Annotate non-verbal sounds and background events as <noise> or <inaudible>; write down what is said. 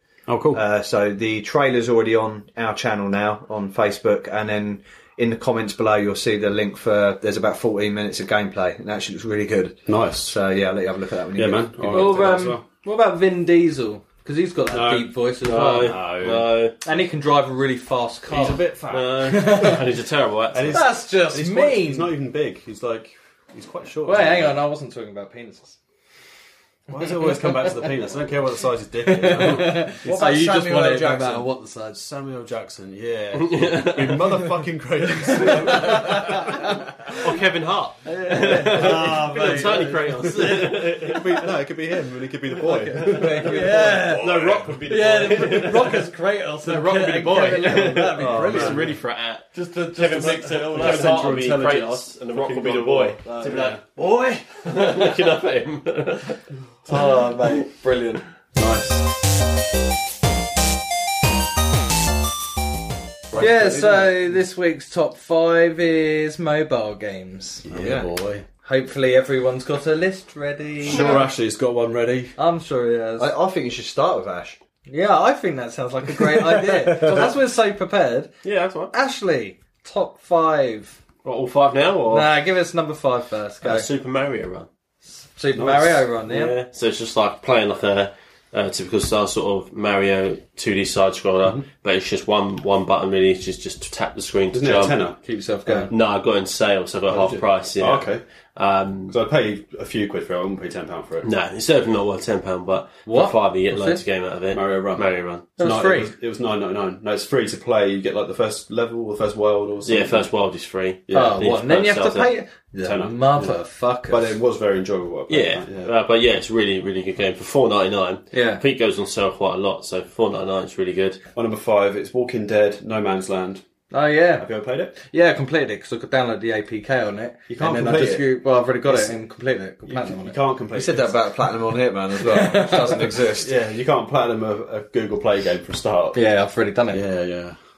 Oh, cool. Uh, so the trailer's already on our channel now on Facebook, and then in the comments below you'll see the link for. There's about 14 minutes of gameplay, and it actually looks really good. nice. So yeah, I'll let you have a look at that when you yeah, get man. get I'll Or do that as um, well. what about Vin Diesel? Because he's got that No. deep voice as No, well, No. Oh, no, and he can drive a really fast car. bit fat. no. and he's a terrible actor. And he's, That's just he's mean. quite- he's not even big. He's like he's quite short. Wait, isn't he? hang on, I wasn't talking about penises. Why does it always come back to the penis? I don't care what the size his dick is. What about you just Samuel want L. it no Jackson? matter what the size. Samuel Jackson, yeah, <laughs> Be motherfucking Kratos. or <laughs> Kevin Hart. Ah, Tony Kratos. It could be, no, it could be him, and it could be the <laughs> <laughs> boy. yeah. no, Rock would be the Yeah, <laughs> boy. the- Rock is Kratos. and Rock would Ke- be the and boy. Kevin Little. That'd be Just brilliant. really frat out. Just to, just Kevin to Mix it all Kevin Kevin Hart Central will be Intelligence. Kratos, and the Rock will be the boy. To be like, boy, <laughs> looking up at him. <laughs> Oh, mate, brilliant. Nice. Yeah, so this week's top five is mobile games. Yeah, boy. Hopefully, everyone's got a list ready. Sure, Ashley's got one ready. I'm sure he has. I, I think you should start with Ash. yeah, I think that sounds like a great idea. So as we're so prepared, Yeah, that's right. Ashley, top five. What, all five now, or Nah, give us number five first. Go. Uh, Super Mario Run? Super nice. Mario Run, yeah. So it's just like playing like a, a typical style sort of Mario 2D side scroller, Mm-hmm. but it's just one one button really. It's just just to tap the screen to Isn't it a jump. tenner? Keep yourself going. No, I got it in sale, so I got half price. Yeah. Oh, okay. Um, Because I'd pay a few quid for it. I wouldn't pay ten pound for it. no, it's certainly not worth ten pound, but What? for five you get What's it? loads of game out of it. Mario Run. Mario Run. That was No, free. It was, it was nine ninety nine. No, it's free to play. You get like the first level or the first world or something. Yeah, first world is free. oh, what? And then you have to pay it? Turn up. Motherfucker. But it was very enjoyable. I played Yeah, that, yeah. Uh, but yeah, it's really, really good game for four ninety nine. Yeah. I think it goes on sale quite a lot, so four ninety nine is really good. On number five, it's Walking Dead: No Man's Land. oh, yeah. Have you ever played it? Yeah, I completed it because I could download the APK on it. You can't and then I complete just, it. Well, I've already got it and completed it. Got platinum on You it. can't complete. You said it. that about Platinum on Hitman as <laughs> well. It doesn't <laughs> exist. Yeah, you can't platinum a, a Google Play game from start. Yeah, I've already done it. yeah, yeah.